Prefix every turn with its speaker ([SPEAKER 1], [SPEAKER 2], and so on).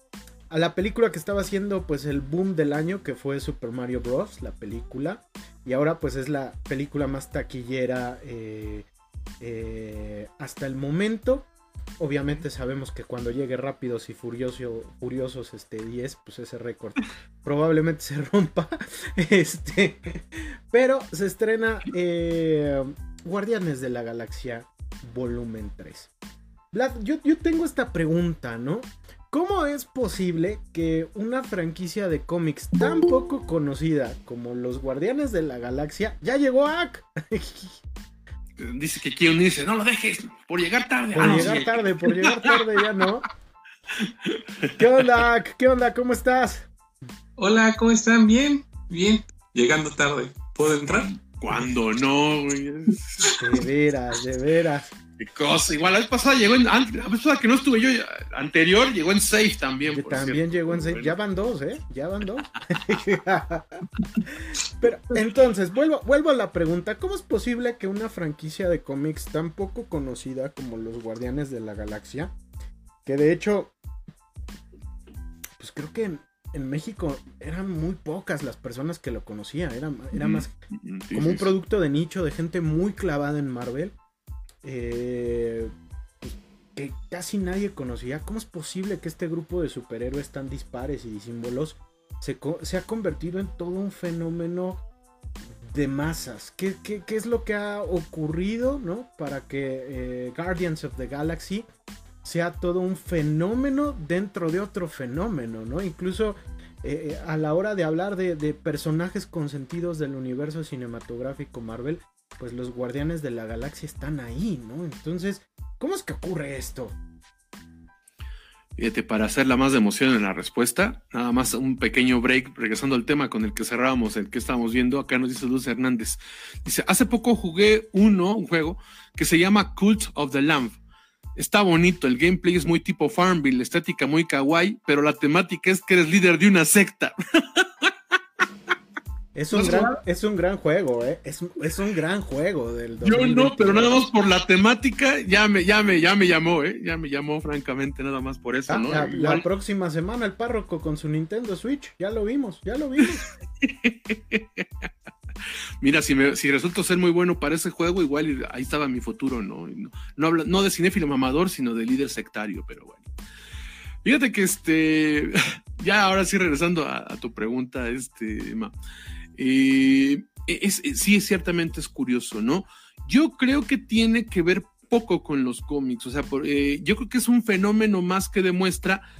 [SPEAKER 1] a la película que estaba haciendo pues el boom del año, que fue Super Mario Bros., la película, y ahora pues es la película más taquillera eh, eh, hasta el momento. Obviamente sabemos que cuando llegue Rápidos y Furioso, Furiosos este 10, pues ese récord probablemente se rompa. Este, pero se estrena eh, Guardianes de la Galaxia Volumen 3. yo, yo tengo esta pregunta, ¿no? ¿Cómo es posible que una franquicia de cómics tan poco conocida como los Guardianes de la Galaxia ya llegó a
[SPEAKER 2] dice que quiere dice, no lo dejes, por llegar tarde.
[SPEAKER 1] Por ah, llegar tarde, por llegar tarde ya no. ¿Qué onda? ¿Qué onda? ¿Cómo estás?
[SPEAKER 3] Hola, ¿cómo están? Bien, bien. Llegando tarde. ¿Puedo entrar?
[SPEAKER 2] Cuando no,
[SPEAKER 1] güey. De veras, de veras.
[SPEAKER 2] Qué cosa. Igual la vez pasada llegó en. La vez pasada que no estuve yo, anterior llegó en 6 también.
[SPEAKER 1] también llegó en 6. Ya van dos, ¿eh? Ya van dos. Pero entonces, vuelvo, vuelvo a la pregunta: ¿Cómo es posible que una franquicia de cómics tan poco conocida como los Guardianes de la Galaxia, que de hecho, pues creo que en, México eran muy pocas las personas que lo conocían, era, era más como un producto de nicho de gente muy clavada en Marvel eh, pues, que casi nadie conocía. ¿Cómo es posible que este grupo de superhéroes tan dispares y símbolos se, se ha convertido en todo un fenómeno de masas? ¿Qué, es lo que ha ocurrido ¿no? para que eh, Guardians of the Galaxy sea todo un fenómeno dentro de otro fenómeno? ¿no? Incluso eh, a la hora de hablar de, de personajes consentidos del universo cinematográfico Marvel, pues los guardianes de la galaxia están ahí, ¿no? Entonces, ¿cómo es que ocurre esto?
[SPEAKER 2] Fíjate, para hacer la más de emoción en la respuesta, nada más un pequeño break, regresando al tema con el que cerrábamos, el que estábamos viendo, acá nos dice Luz Hernández. Dice, hace poco jugué uno, un juego, que se llama Cult of the Lamb. Está bonito, el gameplay es muy tipo Farmville, estética muy kawaii, pero la temática es que eres líder de una secta.
[SPEAKER 1] Es un, gran, es un gran juego, ¿eh? Es, un gran juego del
[SPEAKER 2] Yo no, pero nada más por la temática ya me, ya me, ya me llamó, ¿eh? Ya me llamó, francamente, nada más por eso, ah, ¿no?
[SPEAKER 1] La, próxima semana el párroco con su Nintendo Switch, ya lo vimos, ya lo vimos.
[SPEAKER 2] Mira, si, me, si resulto ser muy bueno para ese juego, igual ahí estaba mi futuro, ¿no? No, no, de cinéfilo mamador, sino de líder sectario, pero bueno. Fíjate que este, ya ahora sí regresando a, tu pregunta, este, eh, es, sí, ciertamente es curioso, ¿no? Yo creo que tiene que ver poco con los cómics, o sea, eh, yo creo que es un fenómeno más que demuestra,